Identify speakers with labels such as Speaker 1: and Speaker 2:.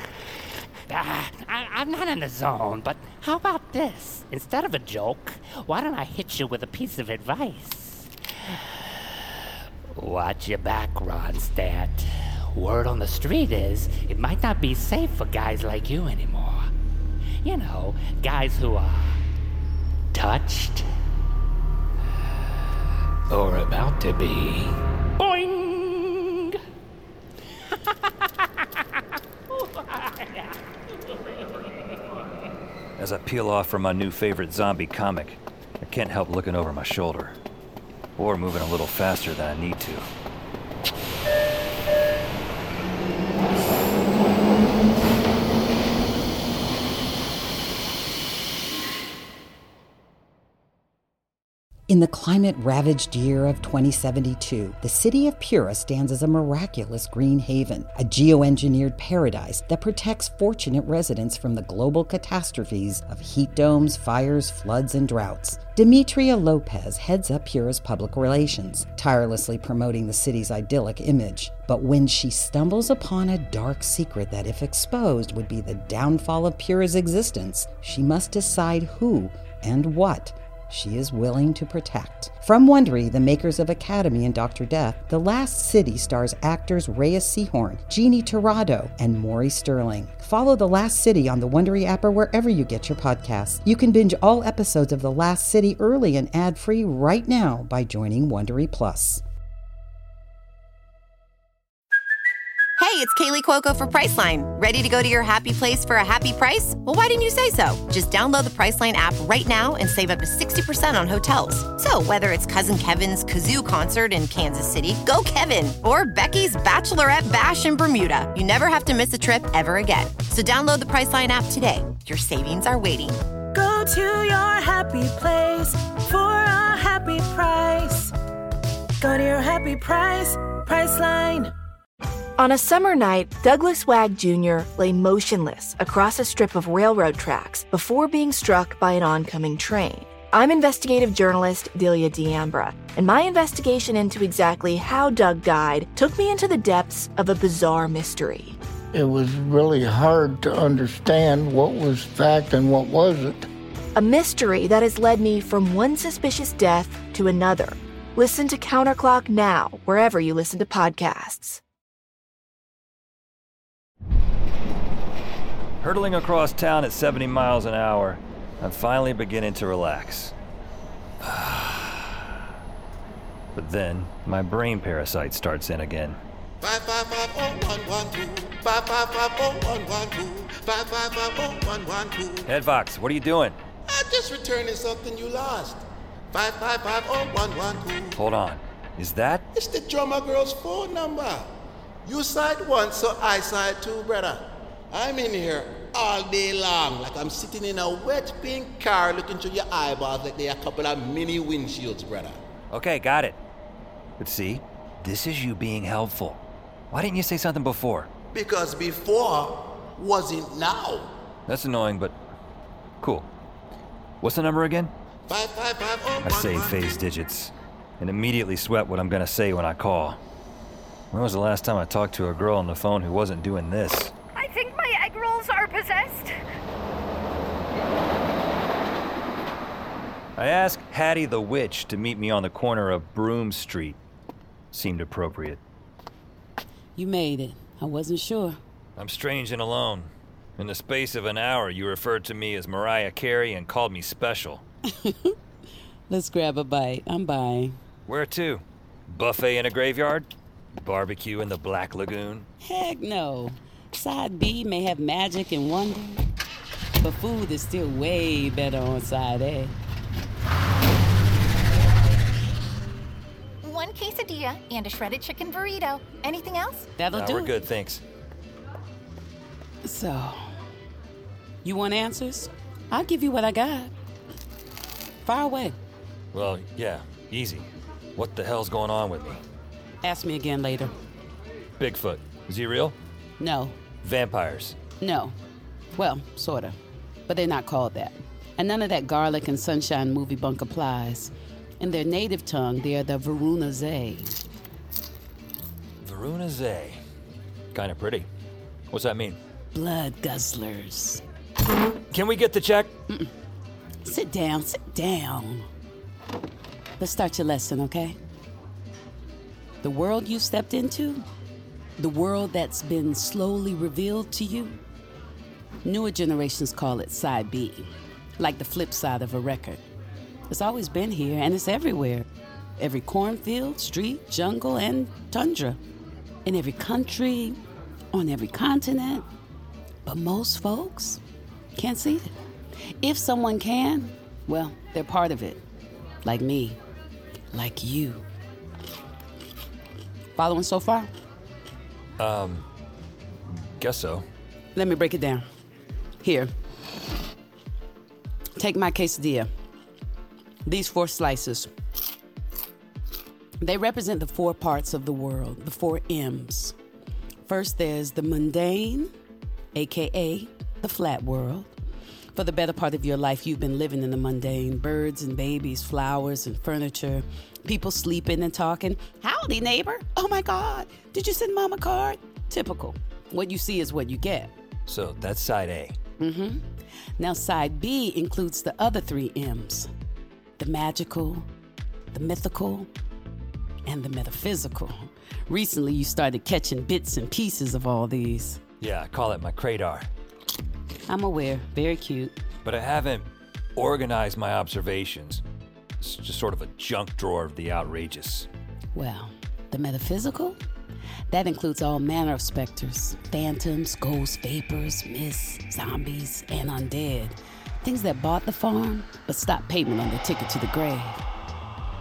Speaker 1: Ah, I, I'm not in the zone, but how about this? Instead of a joke, why don't I hit you with a piece of advice? Watch your back, Ronstadt. Word on the street is it might not be safe for guys like you anymore. You know, guys who are touched or about to be. Boing!
Speaker 2: As I peel off from my new favorite zombie comic, I can't help looking over my shoulder. Or moving a little faster than I need to.
Speaker 3: In the climate ravaged year of 2072, the city of Pura stands as a miraculous green haven, a geoengineered paradise that protects fortunate residents from the global catastrophes of heat domes, fires, floods, and droughts. Demetria Lopez heads up Pura's public relations, tirelessly promoting the city's idyllic image. But when she stumbles upon a dark secret that, if exposed, would be the downfall of Pura's existence, she must decide who and what she is willing to protect. From Wondery, the makers of Academy and Dr. Death, The Last City stars actors Reyes Sehorn, Jeannie Torrado, and Maury Sterling. Follow The Last City on the Wondery app or wherever you get your podcasts. You can binge all episodes of The Last City early and ad-free right now by joining Wondery Plus.
Speaker 4: Hey, it's Kaley Cuoco for Priceline. Ready to go to your happy place for a happy price? Well, why didn't you say so? Just download the Priceline app right now and save up to 60% on hotels. So, whether it's Cousin Kevin's Kazoo concert in Kansas City, go Kevin, or Becky's Bachelorette Bash in Bermuda, you never have to miss a trip ever again. So, download the Priceline app today. Your savings are waiting.
Speaker 5: Go to your happy place for a happy price. Go to your happy price, Priceline.
Speaker 6: On a summer night, Douglas Wag Jr. lay motionless across a strip of railroad tracks before being struck by an oncoming train. I'm investigative journalist Delia D'Ambra, and my investigation into exactly how Doug died took me into the depths of a bizarre mystery.
Speaker 7: It was really hard to understand what was fact and what wasn't.
Speaker 6: A mystery that has led me from one suspicious death to another. Listen to Counterclock now, wherever you listen to podcasts.
Speaker 2: Hurtling across town at 70 miles an hour, I'm finally beginning to relax. but then, my brain parasite starts in again.
Speaker 8: Five five five oh one one oh oh two.
Speaker 2: Headvox, what are you doing?
Speaker 8: I'm just returning something you lost. Five five five oh one one two.
Speaker 2: Hold on. Is that?
Speaker 8: It's the drummer girl's phone number. You side one, so I side two, brother. I'm in here all day long, like I'm sitting in a wet pink car looking through your eyeballs like they're a couple of mini windshields, brother.
Speaker 2: Okay, got it. But see, this is you being helpful. Why didn't you say something before?
Speaker 8: Because before wasn't now.
Speaker 2: That's annoying, but cool. What's the number again?
Speaker 8: Five five five oh
Speaker 2: I save Faye's digits and immediately sweat what I'm gonna say when I call. When was the last time I talked to a girl on the phone who wasn't doing this?
Speaker 9: I think my egg rolls are possessed.
Speaker 2: I asked Hattie the Witch to meet me on the corner of Broome Street. Seemed appropriate.
Speaker 10: You made it. I wasn't sure.
Speaker 2: I'm strange and alone. In the space of an hour, you referred to me as Mariah Carey and called me special.
Speaker 10: Let's grab a bite. I'm buying.
Speaker 2: Where to? Buffet in a graveyard? Barbecue in the Black Lagoon?
Speaker 10: Heck no. Side B may have magic and wonder, but food is still way better on side A.
Speaker 11: One quesadilla and a shredded chicken burrito. Anything else?
Speaker 10: That'll
Speaker 2: Nah,
Speaker 10: do.
Speaker 2: we're
Speaker 10: it.
Speaker 2: good, thanks.
Speaker 10: So, you want answers? I'll give you what I got. Far away.
Speaker 2: Well, yeah, easy. What the hell's going on with me?
Speaker 10: Ask me again later.
Speaker 2: Bigfoot. Is he real?
Speaker 10: No,
Speaker 2: Vampires.
Speaker 10: no. Well, sorta. But they're not called that. And none of that garlic and sunshine movie bunk applies. In their native tongue, they are the Varuna Zay.
Speaker 2: Varuna Zay. Kinda pretty. What's that mean?
Speaker 10: Blood guzzlers.
Speaker 2: Can we get the check?
Speaker 10: Sit down, sit down. Let's start your lesson, okay? The world you stepped into, the world that's been slowly revealed to you, newer generations call it side B, like the flip side of a record. It's always been here and it's everywhere. Every cornfield, street, jungle, and tundra. In every country, on every continent. But most folks can't see it. If someone can, well, they're part of it. Like me. Like you. Following so far?
Speaker 2: Um, guess so.
Speaker 10: Let me break it down. Here. Take my quesadilla. These four slices. They represent the four parts of the world, the four M's. First, there's the mundane, aka the flat world. For the better part of your life, you've been living in the mundane birds and babies, flowers and furniture, people sleeping and talking. Howdy, neighbor. Oh my God. Did you send mom a card? Typical. What you see is what you get.
Speaker 2: So that's side A.
Speaker 10: Mm-hmm. Now, side B includes the other three M's the magical, the mythical, and the metaphysical. Recently, you started catching bits and pieces of all these.
Speaker 2: Yeah, I call it my cradar.
Speaker 10: I'm aware, very cute.
Speaker 2: But I haven't organized my observations. It's just sort of a junk drawer of the outrageous.
Speaker 10: Well, the metaphysical? That includes all manner of specters phantoms, ghosts, vapors, mists, zombies, and undead. Things that bought the farm but stopped payment on their ticket to the grave.